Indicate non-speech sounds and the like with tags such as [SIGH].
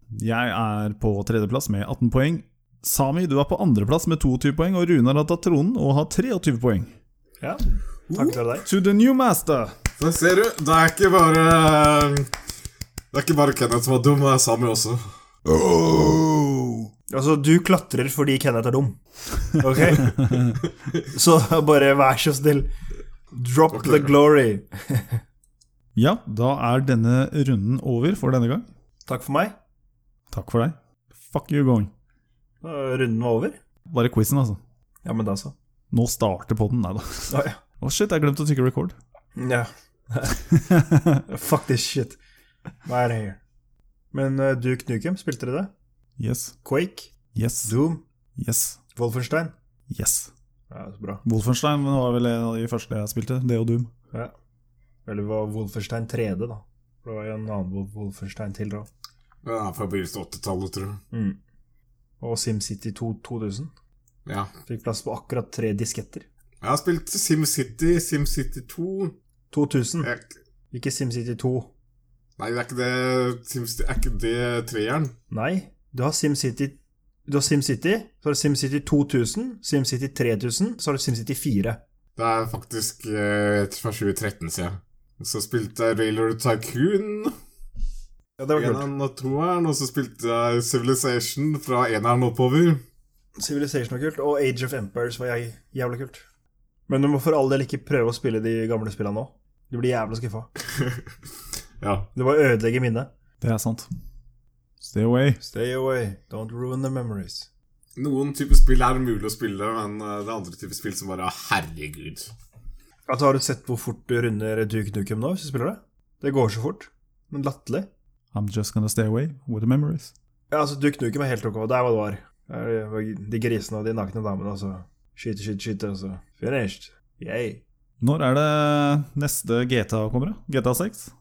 Jeg er på tredjeplass med 18 poeng. Sami, du er på andreplass med 22 poeng, og Runar har tatt tronen og har 23 poeng. Ja, Takk til deg. To the new master! Så eh, ser du, det er ikke bare Det er ikke bare Kenneth som var dum, det er Sami også. Altså, du klatrer fordi Kenneth er dum. Ok? [LAUGHS] Så bare vær så snill. Drop the glory. Ja, da er denne runden over for denne gang. Takk for meg. Takk for deg. Fuck you going. Øh, Runden var over. Bare quizen, altså. Ja, men da så. Nå starter podden. Nei da. Å, ja. Å shit, jeg glemte å trykke [LAUGHS] record. Ja. Fuck this shit. Hva er det her? Men eh, du, Knukem, spilte dere det? Yes. Quake? Yes. Doom? Yes. Wolfenstein? Yes. Ja, så bra. Wolfenstein var vel en av de første jeg spilte. Det og Doom. Ja. Eller det var Wolfenstein 3D, da. For Det var jo en annen Wol- Wolfenstein til, da. Ja, Fra begynnelsen av 80-tallet, tror jeg. Mm. Og SimCity 2 2000. Ja. Fikk plass på akkurat tre disketter. Jeg har spilt SimCity, SimCity 2 2000, jeg, ikke SimCity 2. Nei, det er ikke det SimCity, Er ikke det treeren? Nei, du har SimCity Du har SimCity, så har du SimCity 2000, SimCity 3000, så har du SimCity 4. Det er faktisk eh, fra 2013, sier jeg. Så spilte jeg Railroad Tycoon, Ja, det var kult. eneren og toeren, og så spilte jeg Civilization fra eneren oppover. Civilization var kult, og Age of Empires var jæ- jævla kult. Men du må for all del ikke prøve å spille de gamle spillene nå. Du blir jævla skuffa. Ja. Du må ødelegge minnet. Det er sant. Stay away. Stay away, don't ruin the memories. Noen typer spill er mulig å spille, men eh, det er andre typer spill som bare Herregud. Altså, har du sett hvor fort du runder Duke Nukem nå, hvis du spiller det? Det går så fort. Men latterlig. I'm just gonna stay away with the memories. Ja, altså, Duke Nukem er helt ok. Det er hva det var. Det er- det var De grisene og de nakne damene, og så skyte, skyte, skyte, og så finished. Yay. Når er det neste GTA kommer, da? GTA 6?